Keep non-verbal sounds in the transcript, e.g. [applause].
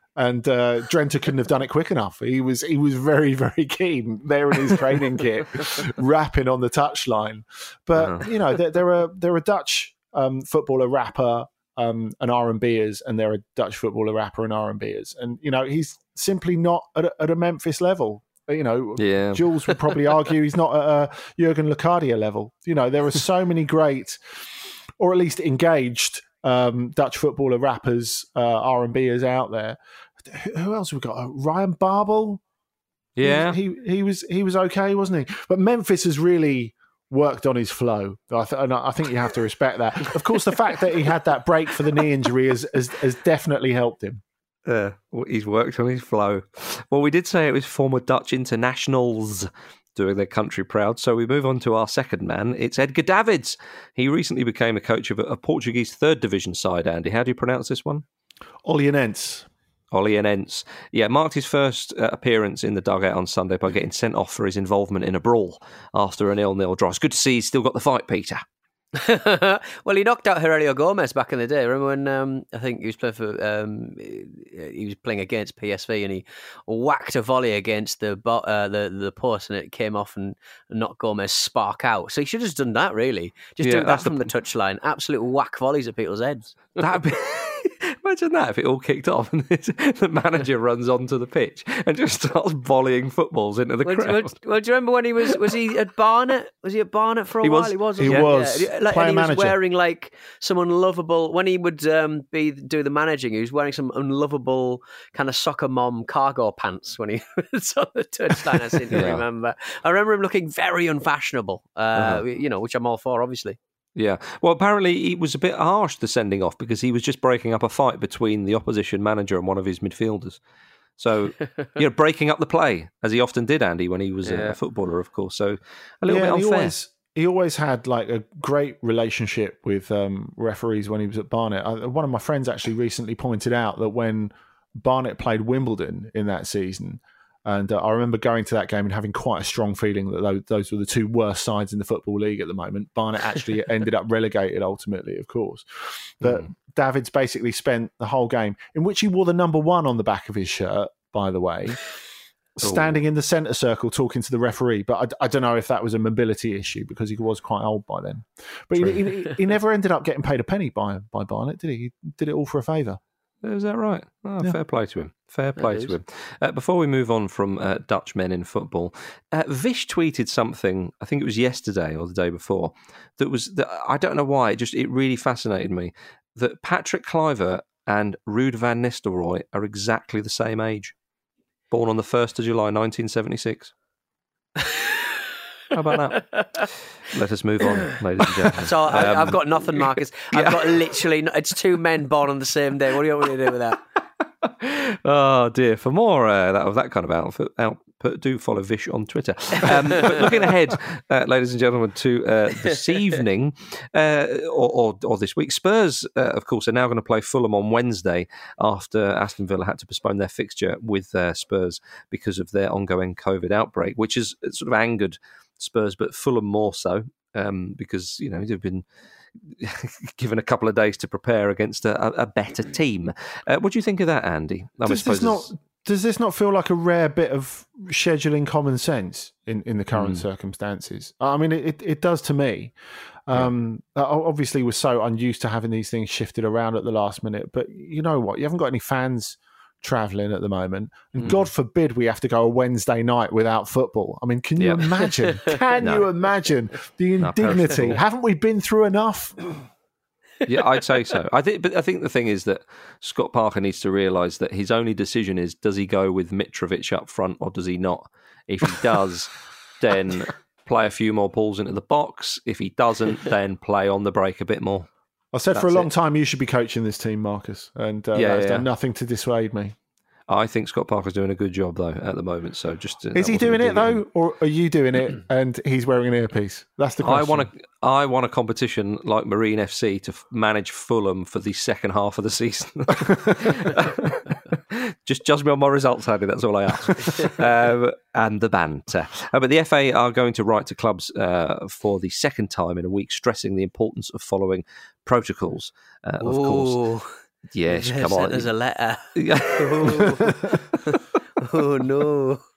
And uh, Drenthe couldn't have done it quick enough. He was he was very [laughs] very keen there in his training kit, [laughs] rapping on the touchline. But Uh-huh. you know there, there are there are Dutch um, footballer rapper um, and R and Bers, and there are Dutch footballer rapper and R and Bers, and you know he's simply not at a, at a Memphis level. You know, Yeah. Jules would probably [laughs] argue he's not at a Jurgen Locadia level. You know, there are so many great, or at least engaged um, Dutch footballer rappers, uh, R and Bers out there. Who- else have we got? Uh, Ryan Babel. Yeah. he he was he was okay, wasn't he? But Memphis has really worked on his flow, I th- and I think you have to respect that. Of course, the fact that he had that break for the knee injury has has, has definitely helped him. Uh, well, he's worked on his flow. Well, we did say it was former Dutch internationals doing their country proud. So we move on to our second man. It's Edgar Davids. He recently became a coach of a, Portuguese third division side. Andy, how do you pronounce this one? Olhanense. Olhanense. Yeah, marked his first uh, appearance in the dugout on Sunday by getting sent off for his involvement in a brawl after a nil-nil draw. It's good to see he's still got the fight, Peter. [laughs] well, he knocked out Heurelho Gomes back in the day. Remember when um, I think he was playing for um, he was playing against PSV and he whacked a volley against the uh, the the post and it came off and knocked Gomez spark out. So he should have just done that really. Just Yeah, do that that's the- from the touchline. Absolute whack volleys at people's heads. That'd be. [laughs] [laughs] Imagine that if it all kicked off and [laughs] the manager runs onto the pitch and just starts volleying footballs into the Well, crowd. well, well, do you remember when he was was he at Barnet? Was he at Barnet for a He while? was. He was. He wasn't was. Yeah. Like, Player and he was manager. wearing like some unlovable. When he would um, be do the managing, he was wearing some unlovable kind of soccer mom cargo pants when he [laughs] was on the touchline. I seem to Yeah. remember. I remember him looking very unfashionable. Uh, Uh-huh. You know, which I'm all for, obviously. Yeah. Well, apparently it was a bit harsh, the sending off, because he was just breaking up a fight between the opposition manager and one of his midfielders. So, you know, [laughs] breaking up the play, as he often did, Andy, when he was a- Yeah. a footballer, of course. So, a little Yeah, bit unfair. He always, he always had like a great relationship with um, referees when he was at Barnet. I, one of my friends actually recently pointed out that when Barnet played Wimbledon in that season, and uh, I remember going to that game and having quite a strong feeling that those, those were the two worst sides in the football league at the moment. Barnet actually [laughs] ended up relegated ultimately, of course, but Davids basically spent the whole game in which he wore the number one on the back of his shirt. By the way, [laughs] standing in the centre circle talking to the referee. But I, I don't know if that was a mobility issue because he was quite old by then. But he, he, he never ended up getting paid a penny by by Barnet, did he? He did it all for a favour. Is that right? Oh, Yeah. Fair play to him. Fair play to him. Uh, before we move on from uh, Dutch men in football, uh, Vish tweeted something. I think it was yesterday or the day before. That was that I don't know why. It just it really fascinated me that Patrick Kluivert and Ruud van Nistelrooy are exactly the same age, born on the first of July, nineteen seventy six. [laughs] How about that? Let us move on, ladies and gentlemen. So I, Um, I've got nothing, Marcus. [laughs] I've got literally. no- It's two men born on the same day. What do you want me to do with that? [laughs] oh dear! For more uh, that of that kind of outfit, output, do follow Vish on Twitter. Um, [laughs] but looking ahead, uh, ladies and gentlemen, to uh, this evening uh, or, or, or this week, Spurs, uh, of course, are now going to play Fulham on Wednesday after Aston Villa had to postpone their fixture with uh, Spurs because of their ongoing COVID outbreak, which has sort of angered Spurs, but Fulham more so um, because you know they've been [laughs] given a couple of days to prepare against a, a- better team. Uh, what do you think of that, Andy? I Does this not it's- does this not feel like a rare bit of scheduling common sense in, in the current Mm. circumstances? I mean, it, it, does to me. Um, I Obviously, we're so unused to having these things shifted around at the last minute. But you know what? You haven't got any fans traveling at the moment, and Mm. God forbid we have to go a Wednesday night without football. I mean, can you imagine? [laughs] Can No. you imagine the indignity? Haven't we been through enough? yeah, I'd say so. I think, but I think the thing is that Scott Parker needs to realise that his only decision is: does he go with Mitrovic up front or does he not? If he does, then [laughs] play a few more balls into the box. If he doesn't, then play on the break a bit more. I said for a long it. time you should be coaching this team, Marcus, and uh, Yeah, that has yeah, done nothing to dissuade me. I think Scott Parker's doing a good job though at the moment. So just uh, Is he doing it dig at him. though, or are you doing it [clears throat] and he's wearing an earpiece? That's the question. I want a I want a competition like Marine FC to f- manage Fulham for the second half of the season. [laughs] [laughs] [laughs] Just judge me on my results, Andy. That's all I ask. [laughs] um, and the banter. Uh, but the FA are going to write to clubs uh, for the second time in a week, stressing the importance of following protocols. Uh, of course, Ooh. Yes, They've come on. us a letter. [laughs] oh no.